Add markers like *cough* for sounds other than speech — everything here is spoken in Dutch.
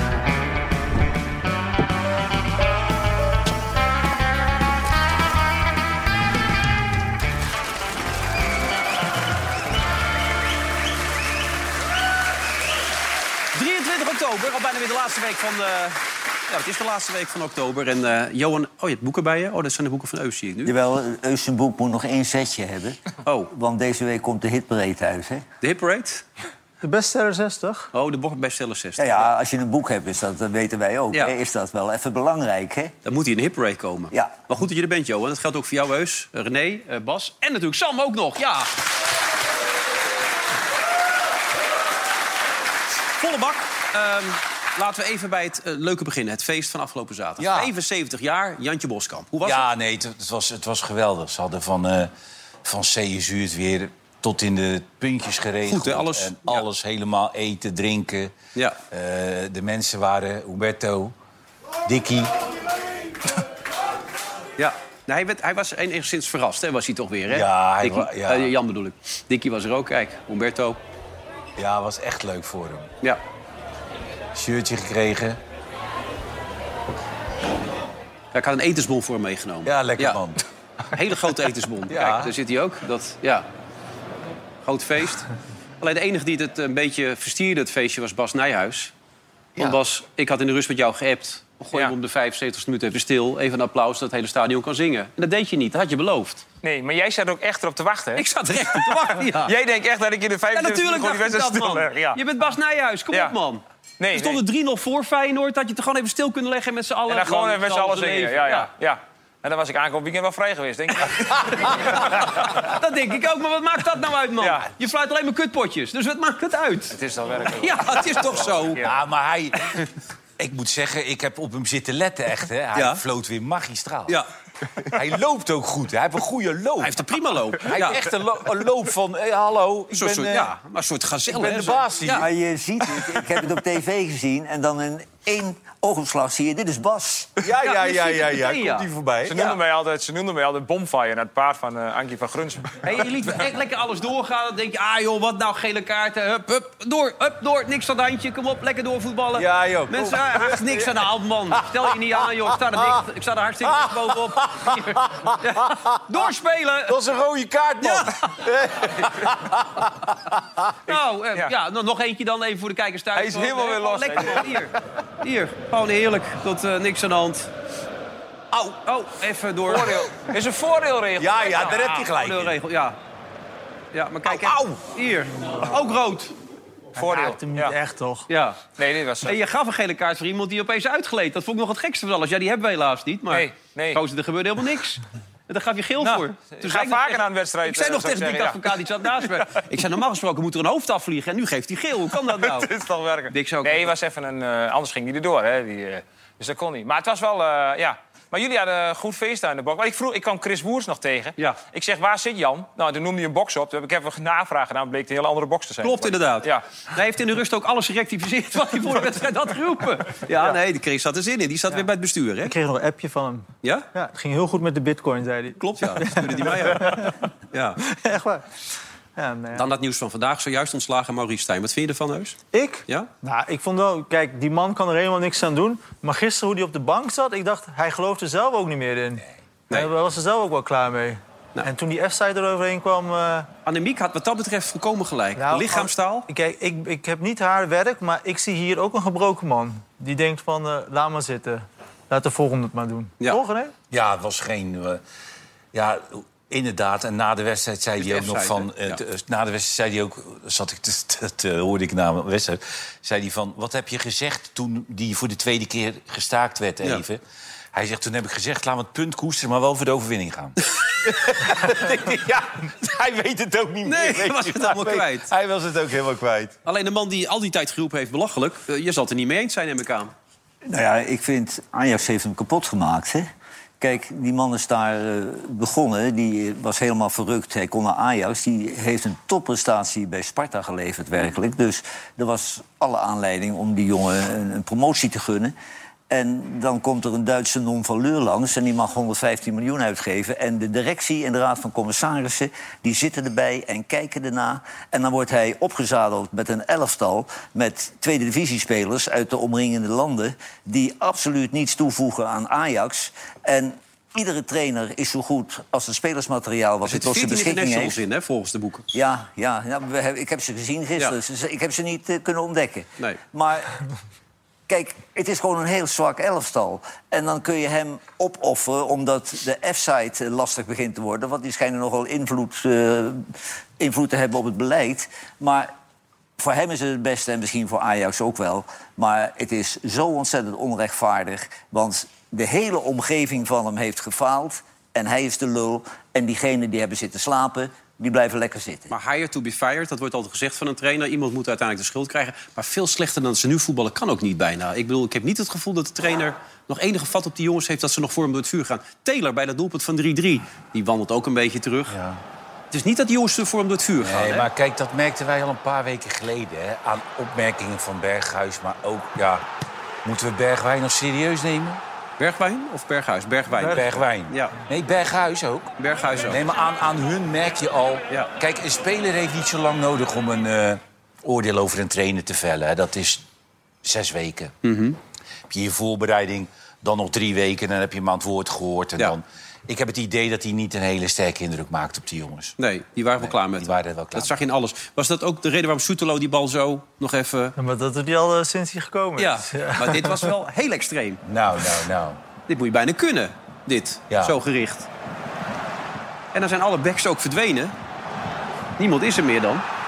Laatste week van... Uh, ja, het is de laatste week van oktober. En uh, Johan... Oh, je hebt boeken bij je? Oh, dat zijn de boeken van Eus, zie ik nu. Jawel, Eus zijn boek moet nog één setje hebben. Oh. Want deze week komt de hitparade uit, hè? De hitparade? De bestseller 60. Oh, de bestseller 60. Ja, ja, als je een boek hebt, is dat, dat weten wij ook. Ja. Hè, is dat wel even belangrijk, hè? Dan moet hij in de hitparade komen. Ja. Maar goed dat je er bent, Johan. Dat geldt ook voor jou, Eus, René, uh, Bas en natuurlijk Sam ook nog. Ja. Volle bak. Um, Laten we even bij het uh, leuke beginnen. Het feest van afgelopen zaterdag. Ja. 75 jaar, Jantje Boskamp. Hoe was ja, het? Ja, nee, het, was, het was geweldig. Ze hadden van, uh, van CSU het weer tot in de puntjes geregeld. Goed, hè? Alles, en alles helemaal eten, drinken. Ja. Uh, de mensen waren Humberto, Dickie. ja. Nou, hij, werd, hij was enigszins verrast, hè, was hij toch weer, hè? Ja, hij Dickie, wa, ja. Uh, Jan bedoel ik. Dickie was er ook, kijk. Humberto. Ja, was echt leuk voor hem. Ja. Shirtje gekregen. Ja, ik had een etensbon voor hem meegenomen. Ja, lekker ja. man. Een *laughs* hele grote etensbon. Ja. Kijk, daar zit hij ook. Dat, ja. Groot feest. Alleen de enige die het een beetje verstierde, het feestje, was Bas Nijhuis. Want Ja. Bas, ik had in de rust met jou geappt. Gooi hem om de 75 minuten even stil. Even een applaus dat het hele stadion kan zingen. En dat deed je niet, dat had je beloofd. Nee, maar jij zat ook echt erop te wachten, hè? Ik zat er echt op te wachten, ja. *laughs* Jij denkt echt dat ik in de Ja, 25 natuurlijk gewoon die wedstrijd dat, man. stilleg. Ja. Je bent Bas Nijhuis, kom Ja. op, man. Nee, Er stonden 3-0 voor Feyenoord. Dat je het gewoon even stil kunnen leggen met z'n allen. En dan gewoon met z'n allen zingen. Ja, ja, ja. En dan was ik aankomend weekend wel vrij geweest, denk ik. *laughs* Dat denk ik ook, maar wat maakt dat nou uit, man? Ja. Je fluit alleen maar kutpotjes, dus wat maakt het uit? Het is dan werkelijk. Ja, het is toch zo? Ja, maar hij... Ik moet zeggen, ik heb op hem zitten letten, echt. Hè. Hij Ja. floot weer magistraal. Ja, Hij loopt ook goed. Hij heeft een goede loop. hij heeft een prima loop. Hij ja. heeft echt een, lo- een loop van... Hey, hallo, ik Een soort, ben, soort- eh, ja, maar een soort gazelle. ik ben de baas hier. Ja. Maar je ziet het, ik heb het op tv gezien... en dan in één oogopslag zie je, dit is Bas. Ja, ja, ja, ja, ja. Komt hij voorbij? Ze noemden, mij altijd, ze noemden mij altijd Bomfire, naar het paard van eh Ankie van Grunsum. Hey, je liet echt lekker alles doorgaan. Dan denk je, ah joh, wat nou, gele kaarten. Hup, hup, door, hup, door. Niks aan het handje. Kom op, lekker doorvoetballen. Ja, joh. Mensen, ah, er is niks aan de hand, man. Stel je niet aan, joh. Ik sta er, niks, ik sta er hartstikke goed bovenop. Doorspelen. Dat is een rode kaart, man. *laughs* Nou, eh, ja. Ja. nog eentje dan even voor de kijkers thuis. Hij is helemaal weer los, Lekker. Hier, hier. Gewoon heerlijk. Tot eh, niks aan de hand. Au, oh, even door. Voordeel. is een voordeelregel. Ja, ja, daar heb je gelijk. Voordeelregel, ja. Ja, maar kijk, Au, hier. Ook rood. Voordeel. Hem niet Ja. echt, toch? Ja. Nee, dit was... En je gaf een gele kaart voor iemand die opeens uitgleed. Dat vond ik nog het gekste van alles. Ja, die hebben we helaas niet. Maar Nee, nee. gozer, er gebeurde helemaal niks. En daar gaf je geel Nou, voor. ga zei ik vaker naar een wedstrijd, Ik zei eh, nog tegen zeggen, advocaat, die zat naast me. Ik zei, normaal gesproken moet er een hoofd afvliegen. En nu geeft hij geel. Hoe kan dat *laughs* nou? Het is toch werken. Ook- Nee, was even een... eh, anders ging die erdoor, hè. Die, eh, dus dat kon niet. Maar het was wel... ja. Maar jullie hadden een goed feest daar in de box. Maar ik, vroeg, ik kwam Chris Woers nog tegen. Ja. Ik zeg, waar zit Jan? Nou, toen noemde hij een box op. Toen heb ik even een navraag gedaan. bleek het een hele andere box te zijn. Klopt inderdaad. Ja. Hij heeft in de rust ook alles gerectificeerd wat hij voor de wedstrijd had geroepen. Ja, nee, die Chris zat er zin in. Die zat weer bij het bestuur, hè? Ik kreeg nog een appje van hem. Ja? Ja, het ging heel goed met de bitcoin, zei hij. Klopt, ja. Dat *laughs* stuurde die mij. Ja. Echt waar. Ja, nee. Dan dat nieuws van vandaag. Zojuist ontslagen Maurice Stijn. Wat vind je ervan, Heus? Ik? Ja? Nou, ik vond wel... Kijk, die man kan er helemaal niks aan doen. Maar gisteren, hoe hij op de bank zat... ik dacht, hij geloofde zelf ook niet meer in. Hij was er zelf ook wel klaar mee. Nou. En toen die F-site eroverheen kwam... eh, Annemiek had wat dat betreft volkomen gelijk. nou, Lichaamstaal. al- Kijk, ik, ik heb niet haar werk, maar ik zie hier ook een gebroken man. Die denkt van, eh, laat maar zitten. Laat de volgende het maar doen. Ja. Toch, hè? Ja, het was geen... eh, ja, inderdaad. En na de wedstrijd zei Dus hij ook nog van... eh, Ja. na de wedstrijd zei hij ook... Zat ik te, te- te- hoorde ik na de wedstrijd... zei hij van... Wat heb je gezegd toen die voor de tweede keer gestaakt werd Ja. even? Hij zegt, toen heb ik gezegd, laten we het punt koesteren... maar wel voor de overwinning gaan. *laughs* ja, hij weet het ook niet Nee, meer. hij was het allemaal weet- kwijt. Hij was het ook helemaal kwijt. Alleen de man die al die tijd geroepen heeft, belachelijk. eh, je zal het er niet mee eens zijn, neem ik aan. Nou ja, ik vind, Ajax heeft hem kapot gemaakt, hè. Kijk, die man is daar eh, begonnen. Die was helemaal verrukt. Hij kon naar Ajax. Die heeft een topprestatie bij Sparta geleverd, werkelijk. Dus er was alle aanleiding om die jongen een, een promotie te gunnen. En dan komt er een Duitse non-valeur langs... en die mag 115 miljoen uitgeven. En de directie en de raad van commissarissen... die zitten erbij en kijken erna. En dan wordt hij opgezadeld met een elftal... met tweede divisiespelers uit de omringende landen... die absoluut niets toevoegen aan Ajax. En iedere trainer is zo goed als het spelersmateriaal... wat hij tot zijn 14 beschikking heeft. in, hè, volgens de boeken. Ja, ja, we hebben- ik heb ze gezien gisteren. Ja. Ik heb ze niet eh, kunnen ontdekken. Nee. Maar kijk, het is gewoon een heel zwak elftal. En dan kun je hem opofferen omdat de F-site lastig begint te worden. Want die schijnen nogal invloed, eh, invloed te hebben op het beleid. Maar voor hem is het het beste en misschien voor Ajax ook wel. Maar het is zo ontzettend onrechtvaardig. Want de hele omgeving van hem heeft gefaald. En hij is de lul. En diegenen die hebben zitten slapen, die blijven lekker zitten. Maar hire to be fired, dat wordt altijd gezegd van een trainer. Iemand moet uiteindelijk de schuld krijgen. Maar veel slechter dan ze nu voetballen kan ook niet bijna. Ik bedoel, ik heb niet het gevoel dat de trainer nog enige vat op die jongens heeft... dat ze nog voor hem door het vuur gaan. Taylor bij dat doelpunt van 3-3, die wandelt ook een beetje terug. Ja. Het is niet dat die jongens voor hem door het vuur gaan. Nee, hè? maar kijk, dat merkten wij al een paar weken geleden. Hè, aan opmerkingen van Berghuis. Maar ook, ja, moeten we Bergwijn nog serieus nemen? Bergwijn of Berghuis? Bergwijn. Bergwijn. Ja. Nee, Berghuis ook. Berghuis ook. Nee, maar aan, aan hun merk je al... Ja. Kijk, een speler heeft niet zo lang nodig om een eh, oordeel over een trainer te vellen. Hè. Dat is zes weken. Mhm. Heb je je voorbereiding, dan nog drie weken... en dan heb je hem aan het woord gehoord. En Ja. dan... Ik heb het idee dat hij niet een hele sterke indruk maakt op die jongens. Nee, die waren wel klaar met die waren er wel klaar Dat zag je in alles. Was dat ook de reden waarom Soetelo die bal zo nog even... Ja, maar dat doet hij al eh, sinds hij gekomen Ja, is. *laughs* maar dit was wel heel extreem. Nou, nou, nou. Dit moet je bijna kunnen, dit. Ja. Zo gericht. En dan zijn alle backs ook verdwenen. Niemand is er meer dan.